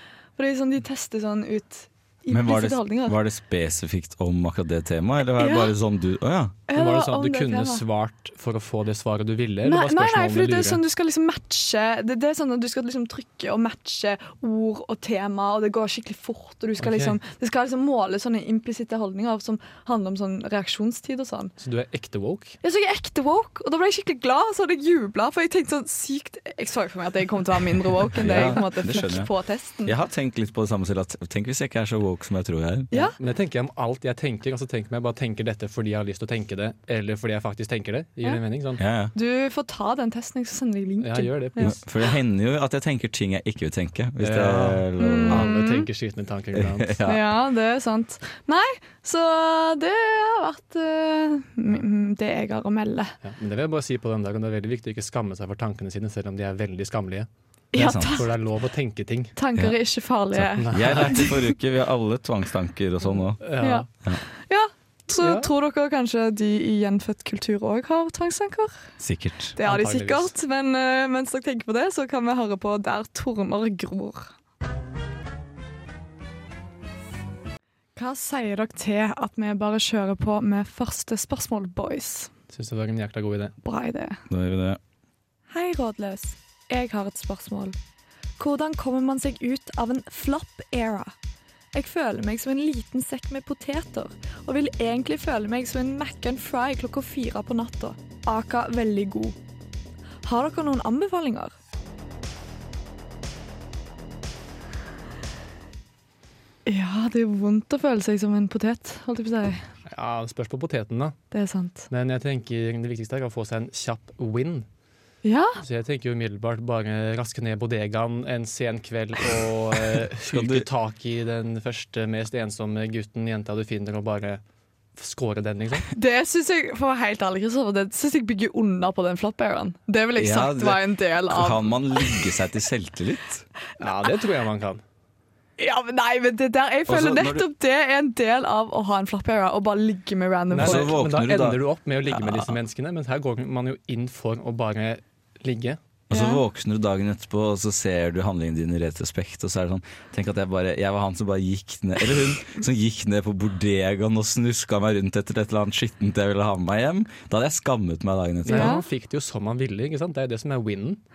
For det er sånn, de tester sånn ut Men var det, implisitte holdninger. var det spesifikt om akkurat det temaet, eller var det Ja. bare sånn du Å ja. Ja, det Men var det var sånn at om du det kunne temaet. svart for å få det svaret du ville? Nei, Eller nei, var nei spørsmålet for det lure? er sånn du skal liksom matche Det, det er sånn at du skal liksom trykke og matche ord og tema, og det går skikkelig fort. Og du skal Ok. liksom, det skal liksom måle sånne implisitte holdninger som handler om sånn reaksjonstid og sånn. Så du er ekte woke? Jeg så ikke ekte woke, og da ble jeg skikkelig glad. Så hadde jeg jubla, for jeg tenkte sånn sykt Jeg så for meg at jeg kom til å være mindre woke enn det Ja, jeg på en måte det skjønner fikk jeg. på testen. Jeg har tenkt litt på det samme selv, at tenk hvis jeg ikke er så woke som jeg tror jeg er. Ja. Men jeg tenker om alt jeg tenker, altså tenker meg, bare tenker dette fordi jeg har lyst til å tenke det, eller fordi jeg faktisk tenker det. Gir Ja. det mening? Sånn. Ja, ja. Du får ta den testen, jeg skal sende deg linken. Ja, gjør det. Ja. please. For det hender jo at jeg tenker ting jeg ikke vil tenke. Hvis det Ja. er Mm. lov. Alle tenker skitne tanker iblant. Ja. Ja, det er sant. Nei, så det har vært eh, m- det jeg har å melde. Ja, men det vil jeg bare si på den dagen, det er veldig viktig å ikke skamme seg for tankene sine, selv om de er veldig skammelige. er Ja, sant. ta For det er lov å tenke ting. tanker er ikke farlige. Jeg lærte forrige uke, vi har alle tvangstanker og sånn nå. Ja. ja. Så Ja. tror dere kanskje de i gjenfødt kultur òg har tvangstanker? Sikkert. Det har de Antageligvis. sikkert, men eh, mens dere tenker på det, så kan vi høre på Der torner gror. Hva sier dere til at vi bare kjører på med første spørsmål, boys? Syns det var en jækla god idé. Bra idé. Da gjør vi det. Hei, rådløs. Jeg har et spørsmål. Hvordan kommer man seg ut av en flop era? Jeg føler meg som en liten sekk med poteter, og vil egentlig føle meg som en mac and fry klokka fire på natta. Aka veldig god. Har dere noen anbefalinger? Ja, det er vondt å føle seg som en potet, holdt jeg på å si. Ja, det spørs på poteten, da. Det er sant. Men jeg tenker det viktigste er å få seg en kjapp win. Ja, Så jeg tenker jo umiddelbart bare raske ned bodegaen en sen kveld og eh, Skal du- huke tak i den første mest ensomme gutten, jenta du finner, og bare score den, liksom. Det syns jeg for å være helt ærlig, Kristoffer, det synes jeg bygger under på den flop-eraen. Det vil jeg Ja, sagt det- var en del av Kan man ligge seg til selvtillit? Ja, det tror jeg man kan. Ja, men Nei, men det der, jeg føler Også når du- nettopp det er en del av å ha en flop-era. Å bare ligge med random Nei, så folk. men da våkner du da- ender du opp med å ligge med disse menneskene, men her går man jo inn for å bare ligge. Og så Ja. våkner du dagen etterpå, og så ser du handlingen din i retrospekt, og så er det sånn Tenk at jeg bare Jeg var han som bare gikk ned Eller hun som gikk ned på bordegaen og snuska meg rundt etter et eller annet skittent jeg ville ha med meg hjem. Da hadde jeg skammet meg dagen etterpå. Men Ja. Man fikk det jo som man ville, ikke sant? Det er det som er winnen.